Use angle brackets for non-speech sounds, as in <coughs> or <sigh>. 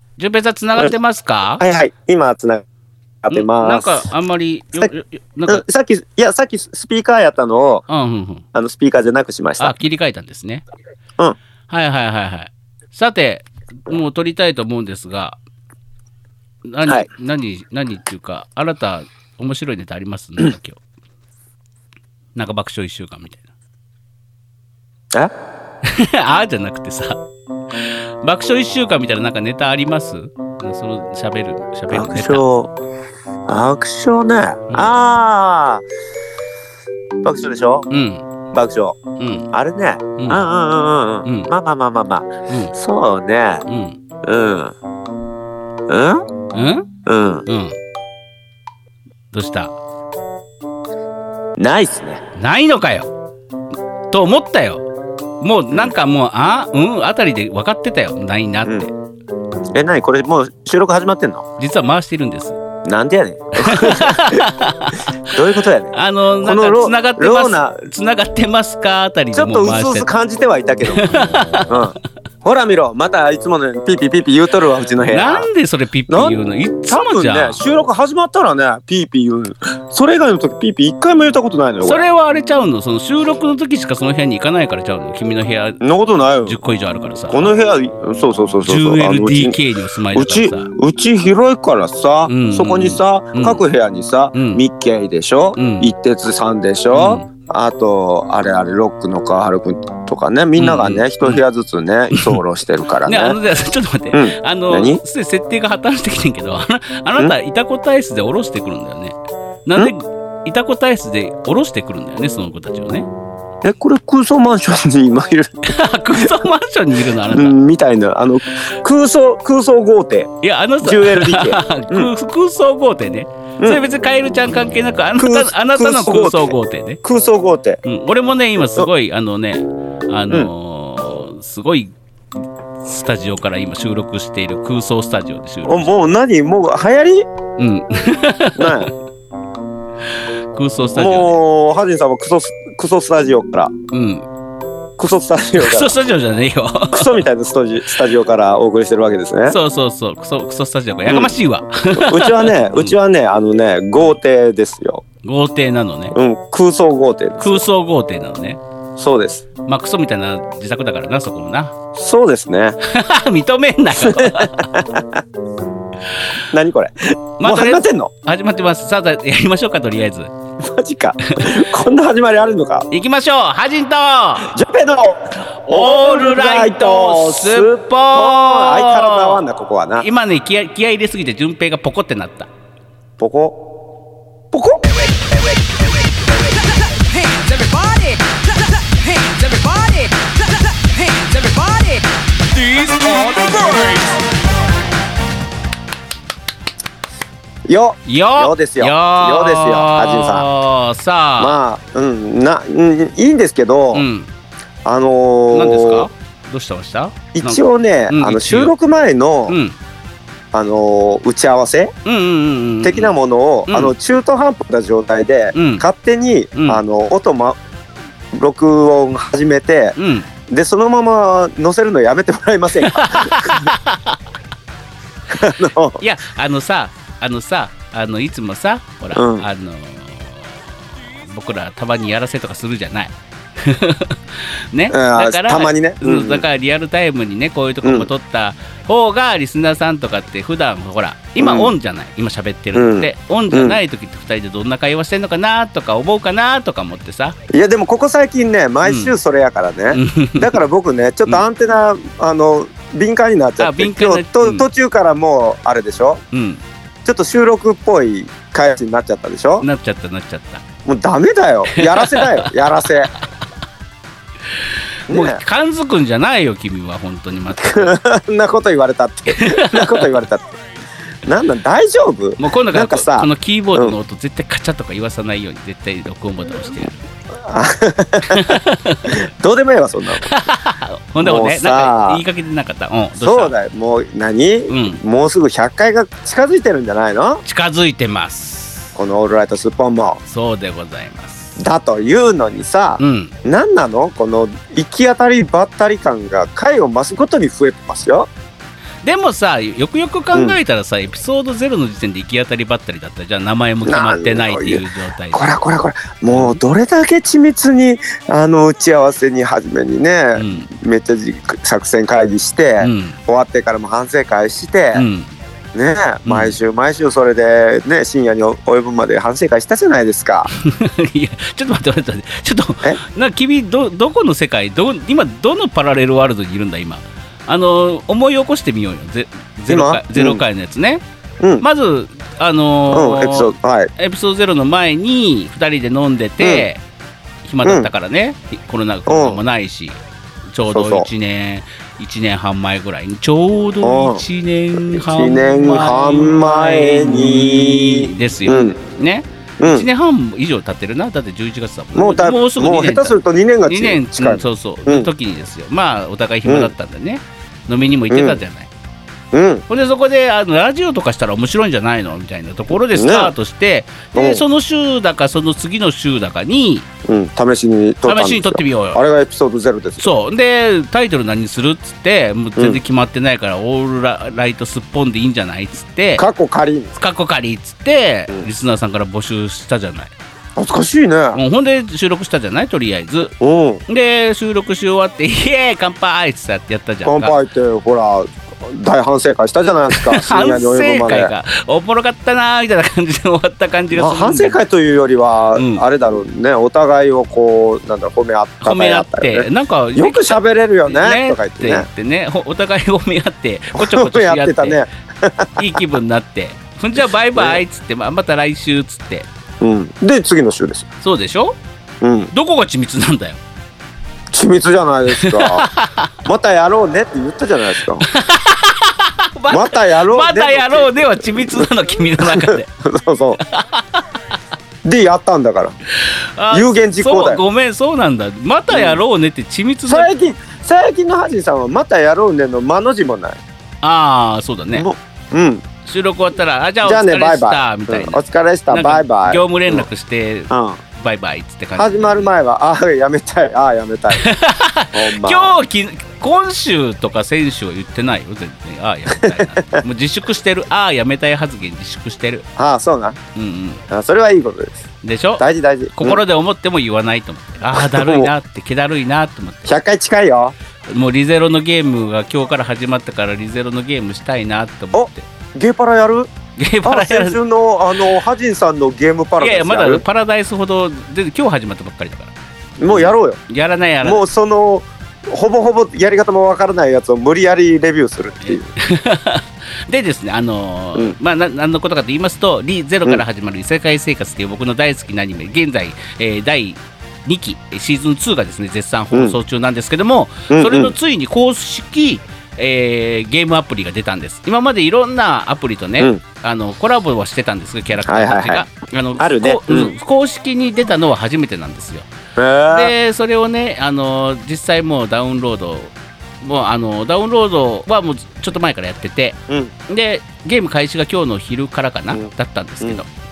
純平さん、繋がってますかはいはい。今、つながってんなんます。か、あんまり、よよよなんかうん、さっき、いや、さっきスピーカーやったのを、うんうんうん。あの、スピーカーじゃなくしましあ、た。切り替えたんですね。うんはいはいはいはい。さて、もう撮りたいと思うんですが、何、はい何、何っていうか、あなた、面白いネタありますなんか <coughs> 今日。なん <laughs> か爆笑一週間みたいえな。あーじゃなくてさ、爆笑一週間みたいななんかネタありますその喋る、喋る爆ネタ。笑。爆笑ね。んああ。爆笑でしょうん、爆笑。うん、あれね。ううんん、ううんうんうん。うんん、まあまあまあまあまうんあ。そうね。うん、うん。うんうん、うん。うん。どうしたないっすね。ないのかよと思ったよもうなんかもうあうんあたりで分かってたよないなって、え、なにこれもう収録始まってんの実は回してるんですなんでや <laughs> ねん。どういうことやねん。あのなんこのかロつながってローまなすつながってますかあたりちでょっもとうう回すしうてす感じてはいたけど。うん。ほら見ろ。またいつものピーピーピーピー言うとるわ、うちの部屋。なんでそれピッピ言うのいっつ多も分じゃねん、収録始まったらね、ピーピー言う。それ以外の時、ピーピー一回も言ったことないのよ。そ俺れはあれちゃうのその収録の時しかその辺に行かないからちゃうの君の部屋そんなことないよ。 10個以上あるからさこの部屋、そうそうそうそうそう。あのうち 10LDK にお住まいうだかちらさうち広いからさ、うんそこにさ、うん各部屋にさ、うんミッケイでしょ、うん一徹さんでしうょ、あとあれあれロックの川春くんとかねみんながうんうんね、一部屋ずつね居候してるからね、ねあのねちょっと待って、うんあの何すでに設定が破綻してきてんけどあなあなたいたこ体質で下ろしてくるんだよねなんでいたこ体質で下ろしてくるんだよねその子たちをねえこれ空想マンションに今いる、空想マンションにいるのあなた、うん、みたいなあの空想空想豪邸いやあのさ <laughs> 10LDK 空空想豪邸ね、うんそれ別にカエルちゃん関係なくあな空たあなたの空空想想豪豪邸ね、空想豪邸うん、俺もね今すごいあのねあのーすごいスタジオから今収録している空想スタジオで収お録しもう何もう流行り、うん、 <laughs> ね、空想スタジオもうハジンさんはクソスクソスタジオからうんクソスタジオクかソ <laughs> らスタジオじゃねえよクソみたいなスタジスタジオからお送りしてるわけですねそうそうそう、クソ、クソスタジオがやかましいわ。うちはね、うんうちはね、あのね、豪邸ですよ。豪邸なのね。うん、空想豪邸で空想豪邸なのね。す。そうです。まあ、クソみたいな自宅だからな、そこもな。 <laughs> そうですね。認めんなよ。 <laughs> 何これ。まもあ、うとり始あえまっずてんの。 <laughs> 始まってます。さあ、やりましょうか、とりあえず。マジか。こんな始まりあるのか。行きましょう。ハジンと、ジャペの。オールライトスッポーン相変わらず合わんな、ここはな。今ね、気合気合い入れすぎて、順平がポコってなった。ポコ。ポコ。 hands, everybody. Clap, clap, clap, Hands, everybody. Clap, clap, clap, Hands, everybody. よ。よよですよよよですよハジンさん。さあ、まあ、うん、な、うん、いいんですけどう。ん。あのー。何ですかどうしたました一応ね、うんあ一応の収録前の、なんかあのー打ち合わせうん。うんうんうんうん。的なものを、うんあの中途半端な状態で、うん勝手に、うんあの音、ま、録音始めてうん。でそのまま載せるのやめてもらえませんかあのいやあのさあのさあのいつもさほら、うんあのー僕らたまにやらせとかするじゃない <laughs> ねあだーからたまにね、うんうんだからリアルタイムにねこういうとこも撮った方がリスナーさんとかって普段ほら今うんオンじゃない今喋ってるのって、オンじゃない時って2人でどんな会話してんのかなとか思うかなとか思ってさいやでもここ最近ね毎週それやからね、 <laughs> だから僕ねちょっとアンテナ、あの敏感になっちゃってあ敏感今な日とうん途中からもうあれでしょうんちょっと収録っぽい開始になっちゃったでしょなっちゃったなっちゃったもうダメだよやらせ <laughs> だよやらせ。もうね感づくんじゃないよ君は本当にまたそんなこと言われたって。そんなこと言われたって。なんなん大丈夫もう今度かならんかさこのキーボードの音絶対カチャとか言わさないように絶対録音ボタン押してるどうでもいいわそんなの。ほんでももうね、さなんか言いかけてなかった。うん、どうしたそうだよ。もう何、うん、もうすぐ100回が近づいてるんじゃないの近づいてます。この「オールライトスッポン」も。そうでございます。だというのにさ、うん、何なのこの行き当たりばったり感が回を増すごとに増えてますよ。でもさよくよく考えたらさ、エピソード0の時点で行き当たりばったりだったじゃあ名前も決まってないっていう状態でこらこらこらもうどれだけ緻密にあの打ち合わせに初めにうね、んめっちゃじ作戦会議して、うん終わってからも反省会してう、んねうん毎週毎週それでね深夜に及ぶまで反省会したじゃないですか <laughs> いやちょっと待って待って待ってちょっえとなんか君どどこの世界ど今どのパラレルワールドにいるんだ今あの思い起こしてみようよゼゼロ回今ゼロ回のやつね、うん、まずあのうーんエピソードはいエピソード0の前に2人で飲んでて、暇だったからね、コロナ禍もないし、ちょうどそうそう1年1年半前ぐらいにちょうど1年半一年半前にですうよ、んね、う1ん年半以上経ってるなだって11月だもんもうだもうすぐ2もう下年手すると2年が2年近い、うんそうそう、うん時にですよまあお互い暇だったんでね、飲みにも行ってたじゃない、うんほんでそこであのラジオとかしたら面白いんじゃないのみたいなところでスタートして、ねうでんその週だかその次の週だかにうん、試しに撮ったんですよ試しに撮ってみようよあれがエピソードゼロですよそうでタイトル何にするっつってもう全然決まってないから、オールラライトすっぽんでいいんじゃないっつって過去仮にかっこかりっつって、うんリスナーさんから募集したじゃない、懐かしいねうんほんで収録したじゃないとりあえずうんで収録し終わって「イ <laughs> エーイ乾杯!」っつってやったじゃん乾か杯ってほら大反省会したじゃない <laughs> ですか深反夜に省及ぶま会でがおもろかったなーみたいな感じで終わった感じがますあるんだ反省会というよりは、うんあれだろうねお互いをこうなんだろう褒め合った褒め合っりて、なんかね、よく喋れるよねねとか言ってねってねほお互い褒め合ってこちょこちょし合やっ <laughs> っててたねいい気分になってほんじゃあバイバイっつって、まあ、また来週っつってうんで次の週ですよそうでしょうんどこが緻密なんだよ緻密じゃないで <laughs> すかまたやろうねって言ったじゃないですかまたやろうねまたやろううでは緻密なの君の中で <laughs> そうそうでやったんだからあ有 <laughs> 言実行だそうよごめんそうなんだまたやろうねって緻密な、最近最近のハジさんはまたやろうねの間の字もないああそうだねもううん収録終わったらあじゃあおじゃあ疲れねバイしたバイみたいうんな,、お疲れしたなんかバイバイ業務連絡して、うんバイバイっつって感じ始まる前はああやめたいああやめ <laughs> たいほんま今日き今週とか先週は言ってないよ全然ああやめたいな <laughs> もう自粛してるああやめたい発言自粛してるああそうなうんあそれはいいことですうんでしょ大事大事心うんで思っても言わないと思って、ああだるいなって気だるいなと思って100回近いよもうリゼロのゲームが今日から始まったからリゼロのゲームしたいなと思ってゲーパラやるゲーパあラや先る週のあのハジンさんのゲームパラいやいダイやスまやるだパラダイスほどで今日始まったばっかりだからもうやろうよやらないやらないもうそのほぼほぼやり方もわからないやつを無理やりレビューするっていうでですね、あのーうんまあ、な何のことかと言いますと、リゼロから始まる異世界生活という僕の大好きなアニメ、現在、えー第2期、シーズン2がですね、絶賛放送中なんですけども、うんうんそれのついに公式、えーゲームアプリが出たんです。今までいろんなアプリとね、うんあのコラボはしてたんですけど、キャラクターたちが。はいはあのあるねこううんうん公式に出たのは初めてなんですよ。へえでそれをね、あの実際もうダウンロードもうあのダウンロードはもうちょっと前からやってて、でゲーム開始が今日の昼からかな、うんだったんですけど、